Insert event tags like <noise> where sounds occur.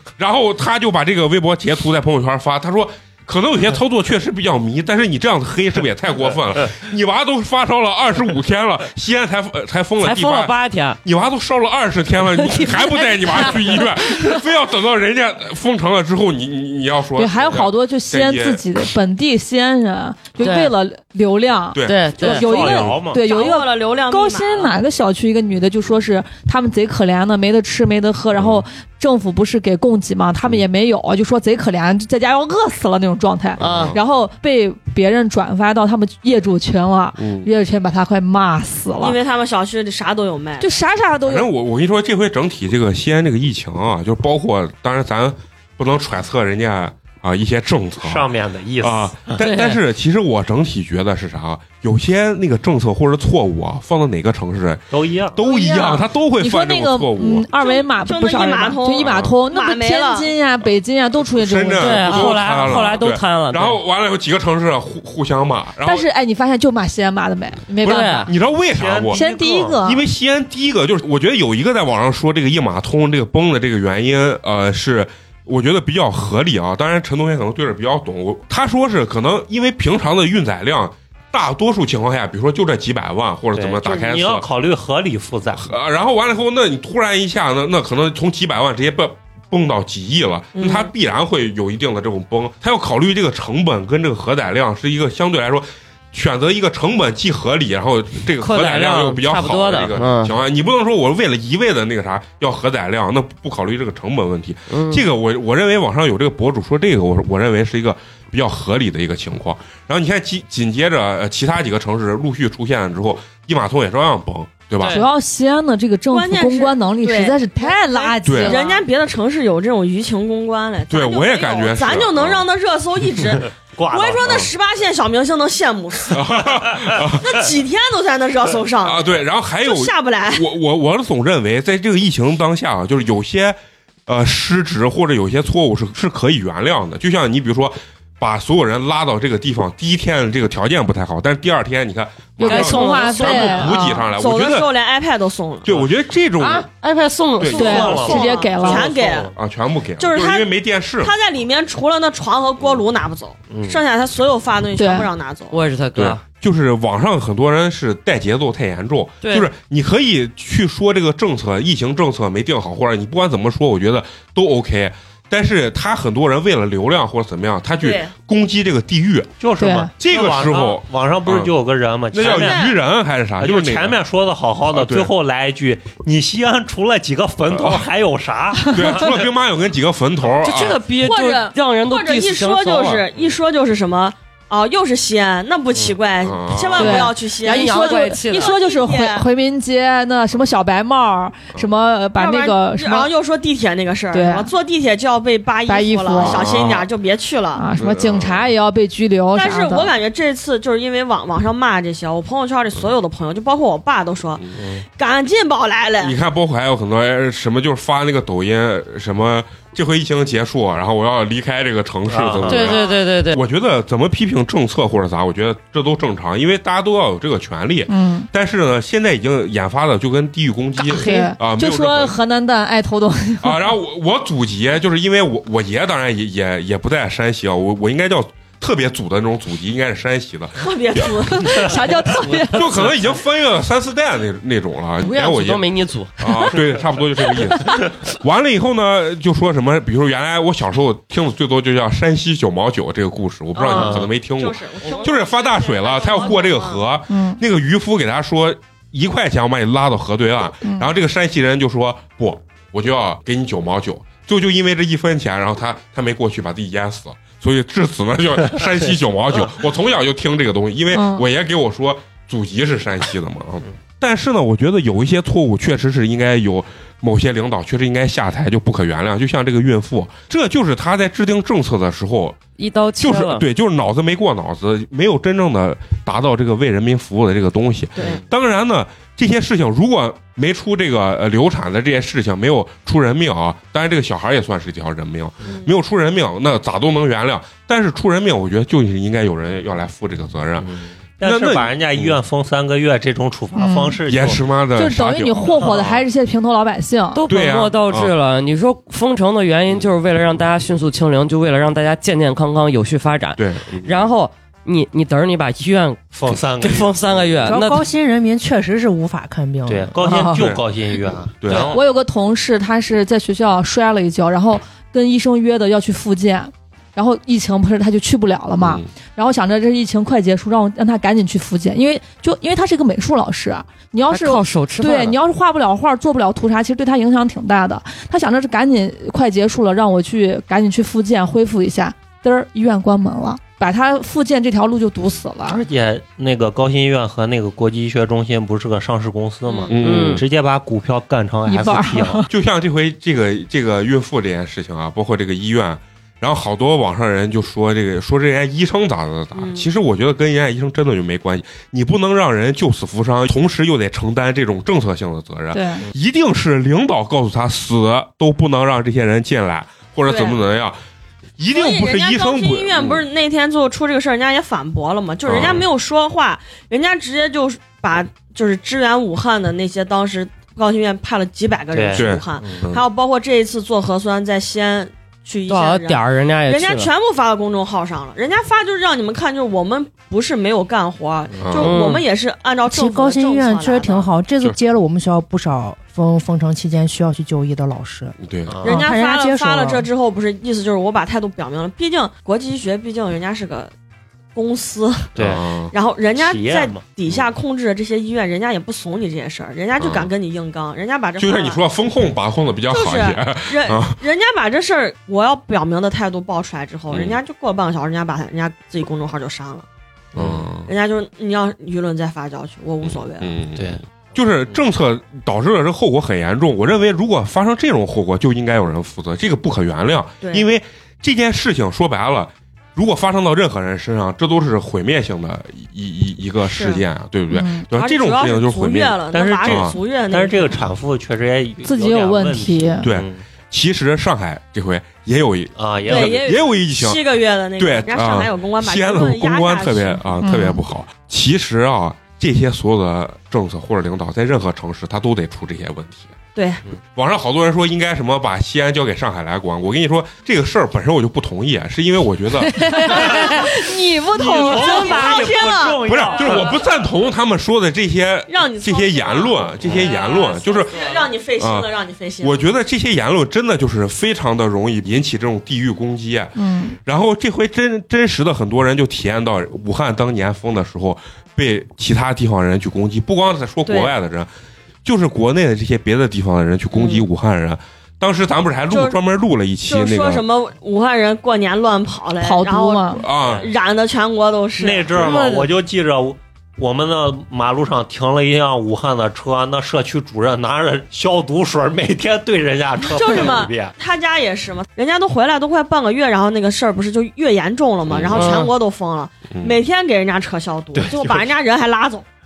然后他就把这个微博截图在朋友圈发，他说。可能有些操作确实比较迷，但是你这样子黑是不是也太过分了？你娃都发烧了二十五天了，西安才呃才封了才第封八了八天，你娃都烧了二十天了， <laughs> 你还不带你娃去医院，非要等到人家封城了之后，你你你要说对，还有好多就西安自己的本地西安人，就对为了流量，对对就对，有一造谣个嘛对有一掌握个了流量密码高新哪个小区一个女的就说是他们贼可怜的，没得吃没得喝，嗯然后政府不是给供给嘛，他们也没有，就说贼可怜，就在家要饿死了那种状嗯嗯态。啊，然后被别人转发到他们业主群了，嗯业主群把他快骂死了因，为他们小区里啥都有卖，就啥啥都反有正。我我跟你说，这回整体这个西安这个疫情啊，就是包括，当然咱不能揣测人家啊啊一些政策上面的意思啊，但对但是其实我整体觉得是啥？啊有些那个政策或者错误啊，放到哪个城市都一样。都一都一样，样他都会你说犯那这个种错误嗯。，二维码就不是那二一码维码，通就一码通，那码不没天了嗯津呀、北京呀都出现这深种圳啊问题。对，嗯不都后瘫来了后来都对瘫了。然后完了有几个城市互互相骂，然后但是哎，你发现就骂西安骂的美，没不办是法。你知道为啥我西安第一个，因为西安第一个就是，我觉得有一个在网上说这个一码通这个崩的这个原因，呃，是我觉得比较合理啊。当然，陈同学可能对这比较懂，我他说是可能因为平常的运载量，大多数情况下，比如说就这几百万或者对怎么打就是开你次要考虑合理负载，呃，然后完了以后，那你突然一下，那那可能从几百万直接蹦蹦到几亿了，嗯那它必然会有一定的这种崩。它要考虑这个成本跟这个核载量是一个相对来说。选择一个成本既合理，然后这个客核载载量量又比较差不好多的一个嗯情况下，你不能说我为了一味的那个啥要核载量，那不考虑这个成本问题。嗯这个我我认为网上有这个博主说这个，我我认为是一个比较合理的一个情况。然后你看紧紧接着呃其他几个城市陆续出现了之后，一码通也照样崩，对吧？主要西安的这个政关府键是公关能力对实在是太垃圾对了。人家别的城市有这种舆情公关嘞，对咱就我也没有感觉是咱就能让那热搜 <laughs> 一直。挂我到跟你说，那嗯十八线小明星能羡慕 <laughs> 死，那几天都在那热搜上，啊，对，然后还有就下不来。我我我总认为，在这个疫情当下啊，就是有些呃失职或者有些错误是是可以原谅的。就像你比如说，把所有人拉到这个地方，第一天这个条件不太好，但是第二天你看又马该上送话全费部补给上来，啊走我的觉时得候连 iPad 都送了，对，我觉得这种啊，iPad 送对送对送了直接给了。全给。啊全部给了，就是就是因他为没电视嘛。他在里面除了那床和锅炉拿不走，嗯剩下他所有发的东西全部让拿走。我也是他对哥，，就是网上很多人是带节奏太严重，对就是你可以去说这个政策，疫情政策没定好，或者你不管怎么说，我觉得都 OK。但是他很多人为了流量或者怎么样，他去对攻击这个地域，就是嘛。对这个网时上候网上不是就有个人嘛？那前叫面愚人还啊是啥？就是那个前面说的好好啊的，对最后来一句：“你西安除了几个坟 <laughs> 头还有啥对，除了兵马俑跟几个坟头，就这个啊逼就或者让人都或者一 diss 成说就疯了是一说就是什么哦，又是西安，那不奇怪嗯嗯，千万不对要去西安。阴一阳说就怪气的一。说就是回对回民街那什么小白帽儿，嗯什么呃把要不那然个什然后么又说地铁那个事儿，对什么坐地铁就要被扒扒衣服了，啊服小心哦一点，就别去了。啊什么警察也要被拘留但是啥我的。感觉这次就是因为网网上骂这些，我朋友圈里所有的朋友，就包括我爸都说，赶紧宝来了嗯你，看，包括还有很多人什么，就是发那个抖音什么，这回疫情结束，然后我要离开这个城市，啊怎么怎么对样？对对对对，我觉得怎么批评政策或者咋，我觉得这都正常，因为大家都要有这个权利。嗯，但是呢，现在已经研发的就跟地域攻击对啊，没就有说任何河南蛋爱偷东 <laughs> 西，啊。然后我我祖籍就是因为我我爷当然也也也不在山西啊，我我应该叫特别祖的那种祖籍，应该是山西的，特别足。啥叫特别？就可能已经翻越了三四代那那种了。不连愿哎我组爷都没你组，啊，对，差不多就这个意思。 <laughs> 完了以后呢，就说什么，比如说原来我小时候听的最多就叫山西九毛九这个故事，我不知道你们可能没听过啊就。是我听过就是发大水了，他要过这个河，嗯那个渔夫给他说一块钱，我把你拉到河对岸，嗯然后这个山西人就说不，我就要给你九毛九，最后就因为这一分钱，然后他他没过去，把自己淹死了。所以至此 <laughs> 呢，叫山西九毛九。我从小就听这个东西，因为嗯我爷给我说祖籍是山西的嘛。 <laughs> 但是呢，我觉得有一些错误确实是应该有某些领导确实应该下台，就不可原谅。就像这个孕妇，这就是他在制定政策的时候一刀切就是了。对，就是脑子没过脑子，没有真正的达到这个为人民服务的这个东西。对，当然呢，这些事情如果没出这个呃流产的这些事情，没有出人命啊，当然这个小孩也算是一条人命，嗯嗯没有出人命，那咋都能原谅。但是出人命，我觉得就是应该有人要来负这个责任，？”但那那是把人家医院封三个月这种处罚方式就，也是妈的嗯就傻屌，是等于你霍霍的啊还是一些平头老百姓。都对本呀啊末倒置了。你说封城的原因就是为了让大家迅速清零，就为了让大家健健康康、有序发展。对，然后你你等着你把医院封 <laughs> 三个给月。封三个月，主要那高新人民确实是无法看病的。对，高新就高新医院，对啊然后我有个同事，他是在学校摔了一跤，然后跟医生约的要去复健，然后疫情不是他就去不了了嘛，嗯然后想着这疫情快结束，让我让他赶紧去复健，因为就因为他是一个美术老师，啊你要还是靠手吃饭呢。对你要是画不了画，做不了图啥，其实对他影响挺大的。他想着是赶紧快结束了，让我去赶紧去复健恢复一下，嘚儿医院关门了，把他复健这条路就堵死了。而且那个高新医院和那个国际医学中心不是个上市公司嘛，嗯嗯直接把股票干成一半 <laughs> 儿 SP 了。就像这回这个这个孕妇这件事情啊，包括这个医院，然后好多网上人就说这个，说这人家医生咋咋咋，嗯其实我觉得跟人家医生真的就没关系。你不能让人救死扶伤，同时又得承担这种政策性的责任。对，一定是领导告诉他死都不能让这些人进来，或者对怎么怎么样，一所定以不是人医家生刚不嗯医院不是那天最后出这个事儿，人家也反驳了嘛，就是啊人家没有说话，人家直接就是把就是支援武汉的那些当时高新医院派了几百个人对去对武汉，嗯还有包括这一次做核酸在西安去一多少线点儿人家也人去家了。全部发到公众号上了，人家发就是让你们看，就是我们不是没有干活，嗯就是我们也是按照其实政府高的政策新医院来的确实挺。好，这次就是接了我们学校不少封封城期间需要去就医的老师。嗯对，啊人家啊人家发了、接手发了了这之后，不是意思就是我把态度表明了，毕竟国际医学，毕竟人家是个公司， <laughs> 对嗯然后人家企业在嘛底下控制的这些医院，人家也不怂你这些事儿，人家嗯就敢跟你硬刚，人家把这就话像你说，风控把控的比较好一些，人、啊人家把这事儿我要表明的态度爆出来之后，嗯人家就过了半个小时，人家把他人家自己公众号就删了，嗯人家就是你让舆论再发酵去，我无所谓了。嗯，对，就是政策导致了这后果很严重。我认为，如果发生这种后果，就应该有人负责，这个不可原谅。对，因为这件事情说白了，如果发生到任何人身上，这都是毁灭性的一一一一个事件啊，对不对？嗯对吧？这种事情就是毁足灭嗯月。了，但是那娃这个是足月那，但是这个产妇确实也有自己有点问问题对嗯其实上海这回也有一啊，也对有也也有疫情，七个月的那个，对人家上海有公关把西安的舆论压公关下特别去啊、嗯特别不好。其实啊，这些所有的政策或者领导在任何城市，他都得出这些问题。嗯对，网上好多人说应该什么把西安交给上海来管，我跟你说这个事儿本身我就不同意，啊是因为我觉 <laughs> 得你不你捅真吧吧？天呐，不是，就是我不赞同他们说的这些啊让你操这心些言论，这些言哎论就是。让你费心啊了，让你费心了。我觉得这些言论真的就是非常的容易引起这种地域攻击，啊嗯，然后这回真真实的很多人就体验到武汉当年封的时候被其他地方人去攻击，不光是说国外的人，就是国内的这些别的地方的人去攻击武汉人。当时咱不是还录、就是专门录了一期就那是说什个么武汉人过年乱跑嘞，跑哎然毒后嘛，啊？染的全国都是。那阵儿嘛，我就记着我们的马路上停了一辆武汉的车，那社区主任拿着消毒水，每天对人家车就是喷嘛 <laughs> 一遍。他家也是嘛，人家都回来都快半个月，然后那个事儿不是就越严重了嘛，嗯然后全国都封了，嗯每天给人家扯消毒，对最后把人家人还拉走。